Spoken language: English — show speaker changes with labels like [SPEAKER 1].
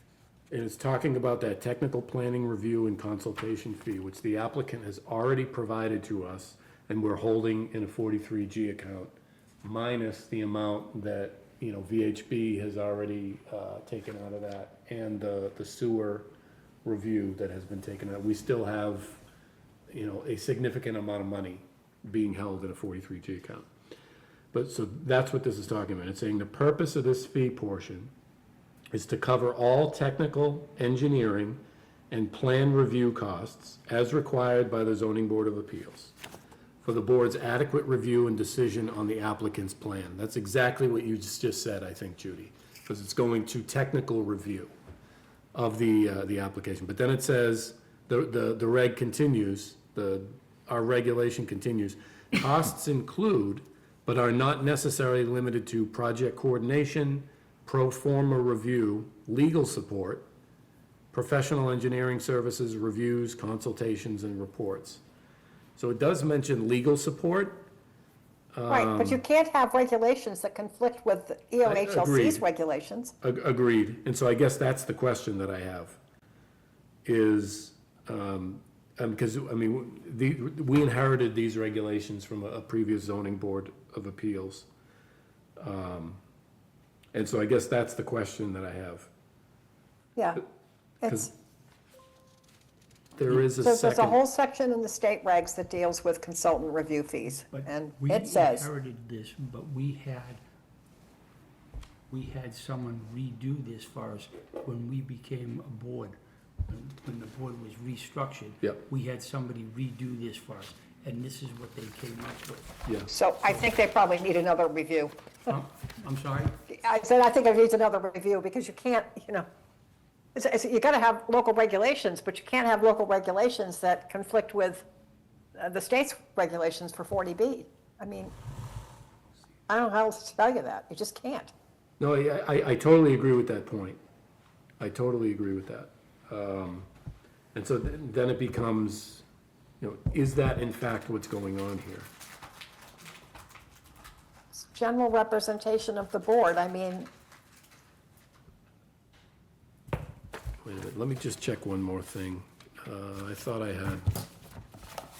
[SPEAKER 1] And it's talking about that technical planning review and consultation fee, which the applicant has already provided to us, and we're holding in a forty-three G account, minus the amount that, you know, VHB has already, uh, taken out of that, and the, the sewer review that has been taken out, we still have, you know, a significant amount of money being held in a forty-three G account. But so that's what this is talking about. It's saying the purpose of this fee portion is to cover all technical engineering and plan review costs as required by the zoning board of appeals for the board's adequate review and decision on the applicant's plan. That's exactly what you just just said, I think, Judy, because it's going to technical review of the, uh, the application. But then it says, the, the, the reg continues, the, our regulation continues. Costs include, but are not necessarily limited to project coordination, pro forma review, legal support, professional engineering services, reviews, consultations, and reports. So it does mention legal support.
[SPEAKER 2] Right, but you can't have regulations that conflict with E
[SPEAKER 1] Agreed.
[SPEAKER 2] EOHLC's regulations.
[SPEAKER 1] Ag- Agreed, and so I guess that's the question that I have, is, um, um, because, I mean, the, we inherited these regulations from a, a previous zoning board of appeals. Um, And so I guess that's the question that I have.
[SPEAKER 2] Yeah. It's,
[SPEAKER 1] 'Cause There is a
[SPEAKER 2] there's there's a
[SPEAKER 1] second,
[SPEAKER 2] whole section in the state regs that deals with consultant review fees.
[SPEAKER 3] But
[SPEAKER 2] And
[SPEAKER 3] we
[SPEAKER 2] it says,
[SPEAKER 3] inherited this, but we had, we had someone redo this for us when we became a board. When- When the board was restructured.
[SPEAKER 1] Yep.
[SPEAKER 3] We had somebody redo this for us, and this is what they came up with.
[SPEAKER 1] yes,
[SPEAKER 2] so I think they probably need another review.
[SPEAKER 3] Huh? I'm sorry?
[SPEAKER 2] I said, I think it needs another review because you can't, you know, it's, it's, you gotta have local regulations, but you can't have local regulations that conflict with uh, the state's regulations for 40B. I mean, I don't know how else to tell you that. You just can't.
[SPEAKER 1] no, I, I- I totally agree with that point, I totally agree with that. Um, And so then then it becomes, you know, is that in fact what's going on here?
[SPEAKER 2] It's General representation of the board, I mean,
[SPEAKER 1] Wait a minute, let me just check one more thing. Uh, I thought I had